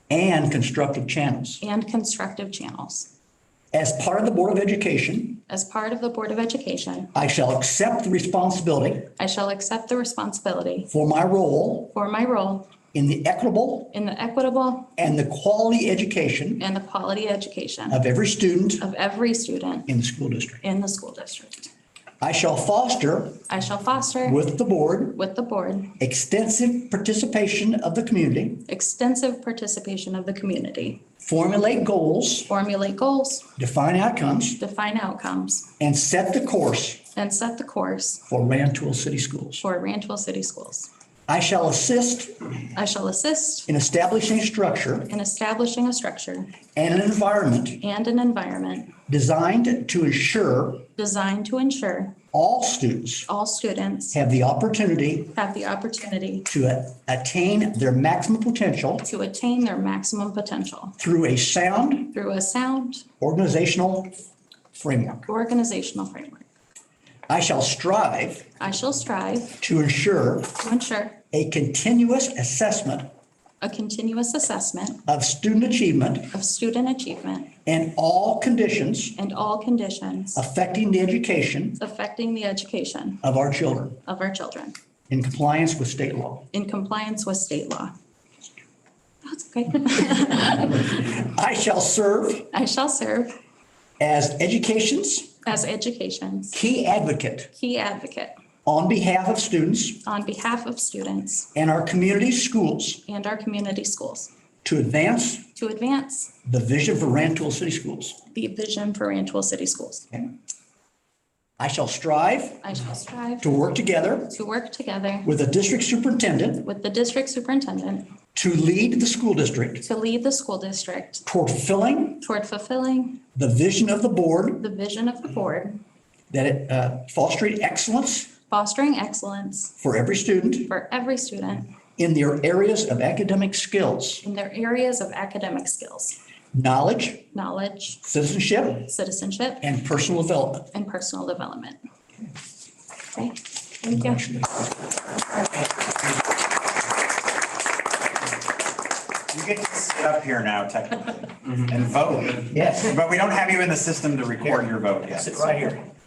and constructive channels. and constructive channels. As part of the Board of Education, As part of the Board of Education, I shall accept the responsibility I shall accept the responsibility for my role for my role in the equitable in the equitable and the quality education and the quality education of every student of every student in the school district. in the school district. I shall foster I shall foster with the board with the board extensive participation of the community, extensive participation of the community, formulate goals, formulate goals, define outcomes, define outcomes, and set the course and set the course for Rantoul City Schools. for Rantoul City Schools. I shall assist I shall assist in establishing a structure in establishing a structure and an environment and an environment designed to ensure designed to ensure all students all students have the opportunity have the opportunity to a- attain their maximum potential to attain their maximum potential through a sound through a sound organizational framework. organizational framework. I shall strive I shall strive to ensure to ensure a continuous assessment a continuous assessment of student achievement of student achievement and all conditions and all conditions affecting the education affecting the education of our children of our children in compliance with state law. in compliance with state law. That's okay. I shall serve I shall serve as education's as education's key advocate key advocate on behalf of students on behalf of students and our community schools and our community schools to advance to advance the vision for Rantoul City Schools. the vision for Rantoul City Schools. I shall strive I shall strive to work together to work together with the district superintendent with the district superintendent to lead the school district to lead the school district toward fulfilling toward fulfilling the vision of the board the vision of the board, that it uh, fostering excellence fostering excellence for every student for every student in their areas of academic skills, in their areas of academic skills, knowledge, knowledge, citizenship, citizenship, and personal development. and personal development. Okay, thank you. You get to sit up here now technically and vote. Yes. But we don't have you in the system to record your vote yet. Sit right here.